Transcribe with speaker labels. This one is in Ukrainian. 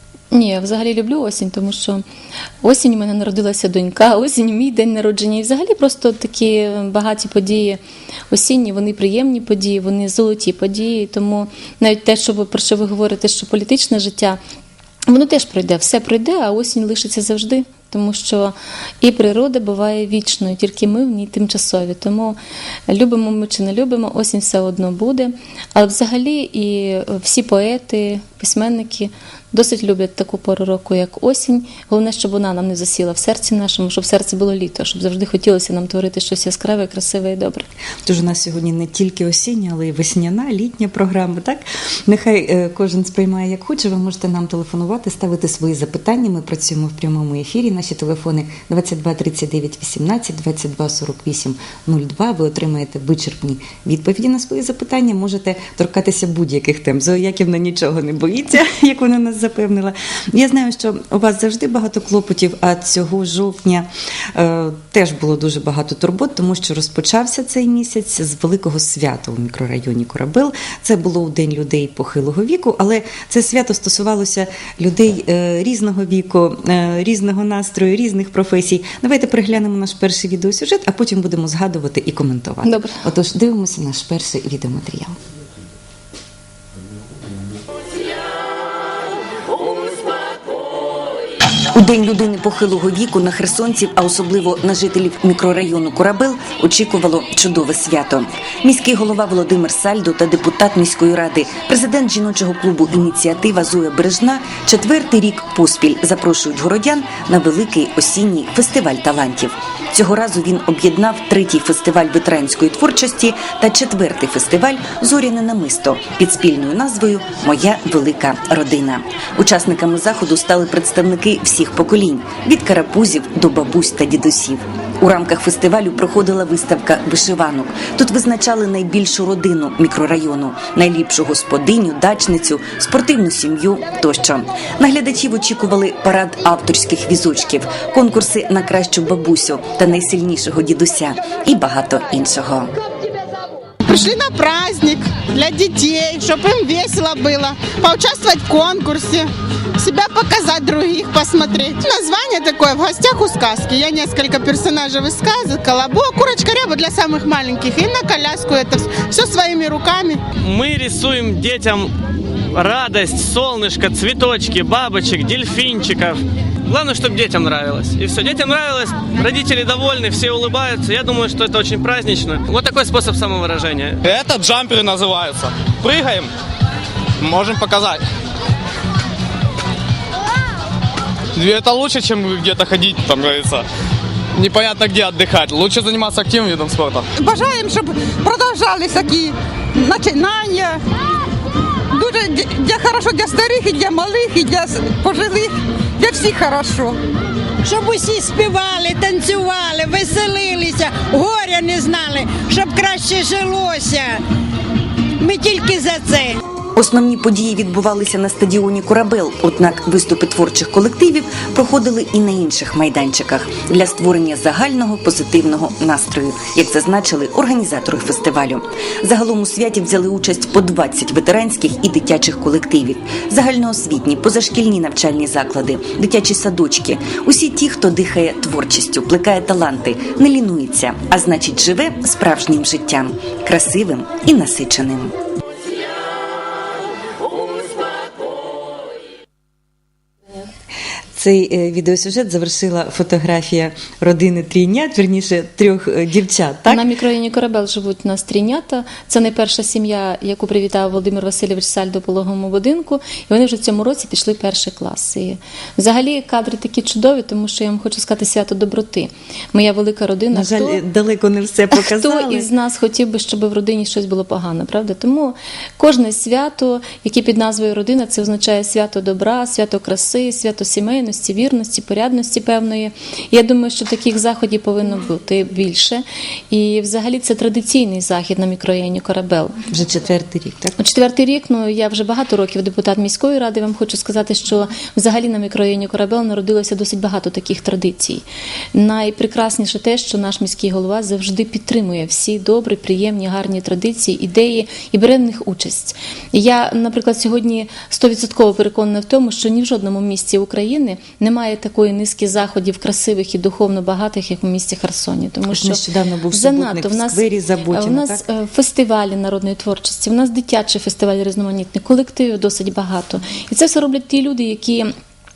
Speaker 1: Ні, я взагалі люблю осінь, тому що осінь у мене народилася донька, осінь мій день народження. І взагалі просто такі багаті події осінні, вони приємні події, вони золоті події. Тому навіть те, що ви про що ви говорите, що політичне життя, воно теж пройде, все пройде, а осінь лишиться завжди. Тому що і природа буває вічною, тільки ми в ній тимчасові. Тому любимо ми чи не любимо, осінь все одно буде. Але взагалі і всі поети, письменники досить люблять таку пору року, як осінь. Головне, щоб вона нам не засіла в серці нашому, щоб в серці було літо, щоб завжди хотілося нам творити щось яскраве, красиве і добре.
Speaker 2: Тож у нас сьогодні не тільки осіння, але й весняна, літня програма. Так нехай е, кожен сприймає як хоче. Ви можете нам телефонувати, ставити свої запитання. Ми працюємо в прямому ефірі. Наші телефони 22 39 18, 22 48 02. Ви отримаєте вичерпні відповіді на свої запитання. Можете торкатися будь-яких тем. Зоя Яківна нічого не боїться, як вона нас запевнила. Я знаю, що у вас завжди багато клопотів, а цього жовтня е, теж було дуже багато турбот, тому що розпочався цей місяць з великого свята у мікрорайоні Корабел. Це було у День людей похилого віку, але це свято стосувалося людей е, різного віку, е, різного настрою, різних професій. Давайте переглянемо наш перший відеосюжет, а потім будемо згадувати і коментувати.
Speaker 1: Добре.
Speaker 2: Отож, дивимося наш перший відеоматеріал. У день людини похилого віку на херсонців, а особливо на жителів мікрорайону Корабел, очікувало чудове свято. Міський голова Володимир Сальдо та депутат міської ради, президент жіночого клубу Ініціатива Зоя Бережна четвертий рік поспіль запрошують городян на великий осінній фестиваль талантів. Цього разу він об'єднав третій фестиваль ветеранської творчості та четвертий фестиваль Зоряне намисто під спільною назвою Моя велика родина. Учасниками заходу стали представники всіх поколінь від карапузів до бабусь та дідусів. У рамках фестивалю проходила виставка вишиванок. Тут визначали найбільшу родину мікрорайону, найліпшу господиню, дачницю, спортивну сім'ю тощо. Наглядачів очікували парад авторських візочків, конкурси на кращу бабусю та найсильнішого дідуся і багато іншого.
Speaker 3: Пришли на праздник для детей, чтобы им весело было, поучаствовать в конкурсе, себя показать, других посмотреть. Название такое «В гостях у сказки». Я несколько персонажей из сказок. Колобок, курочка, ряба для самых маленьких. И на коляску это все своими руками.
Speaker 4: Мы рисуем детям радость, солнышко, цветочки, бабочек, дельфинчиков. Главное, чтобы детям нравилось. И все, детям нравилось, родители довольны, все улыбаются. Я думаю, что это очень празднично. Вот такой способ самовыражения.
Speaker 5: Это джамперы называются. Прыгаем, можем показать. Это лучше, чем где-то ходить, там говорится. Непонятно где отдыхать. Лучше заниматься активным видом спорта.
Speaker 6: Бажаємо, чтобы продолжались такие начинания. Дуже для хорошо для старых и для малых и для пожилых. Для всіх хорошо.
Speaker 7: щоб усі співали, танцювали, веселилися, горя не знали, щоб краще жилося. Ми тільки за це.
Speaker 2: Основні події відбувалися на стадіоні Корабел. Однак виступи творчих колективів проходили і на інших майданчиках для створення загального позитивного настрою, як зазначили організатори фестивалю. Загалом у святі взяли участь по 20 ветеранських і дитячих колективів, загальноосвітні, позашкільні навчальні заклади, дитячі садочки. Усі ті, хто дихає творчістю, плекає таланти, не лінується, а значить, живе справжнім життям, красивим і насиченим. Цей е, відеосюжет завершила фотографія родини трійнят, верніше трьох е, дівчат. Так
Speaker 1: На мікрорайоні Корабел живуть у нас трійнята. Це найперша сім'я, яку привітав Володимир Васильович Сальдо до пологовому будинку. І вони вже в цьому році пішли перший клас. І взагалі кадри такі чудові, тому що я вам хочу сказати свято доброти. Моя велика родина.
Speaker 2: на жаль,
Speaker 1: хто-
Speaker 2: е, далеко не все показали.
Speaker 1: Хто із нас хотів би, щоб в родині щось було погано, правда? Тому кожне свято, яке під назвою родина, це означає свято добра, свято краси, свято сімейності, вірності, порядності певної. Я думаю, що таких заходів повинно бути більше. І взагалі це традиційний захід на мікрорайоні Корабел.
Speaker 2: Вже четвертий рік, так?
Speaker 1: Четвертий рік, ну я вже багато років депутат міської ради. Вам хочу сказати, що взагалі на мікрорайоні Корабел народилося досить багато таких традицій. Найпрекрасніше те, що наш міський голова завжди підтримує всі добрі, приємні, гарні традиції, ідеї і бере в них участь. Я, наприклад, сьогодні стовідсотково переконана в тому, що ні в жодному місті України немає такої низки заходів красивих і духовно багатих, як у місті Херсоні. Тому що
Speaker 2: нещодавно був
Speaker 1: занадто в
Speaker 2: в
Speaker 1: нас
Speaker 2: сквері Заботіна,
Speaker 1: у нас
Speaker 2: так?
Speaker 1: е, фестивалі народної творчості, у нас дитячі фестивалі різноманітні, колективів досить багато. І це все роблять ті люди, які.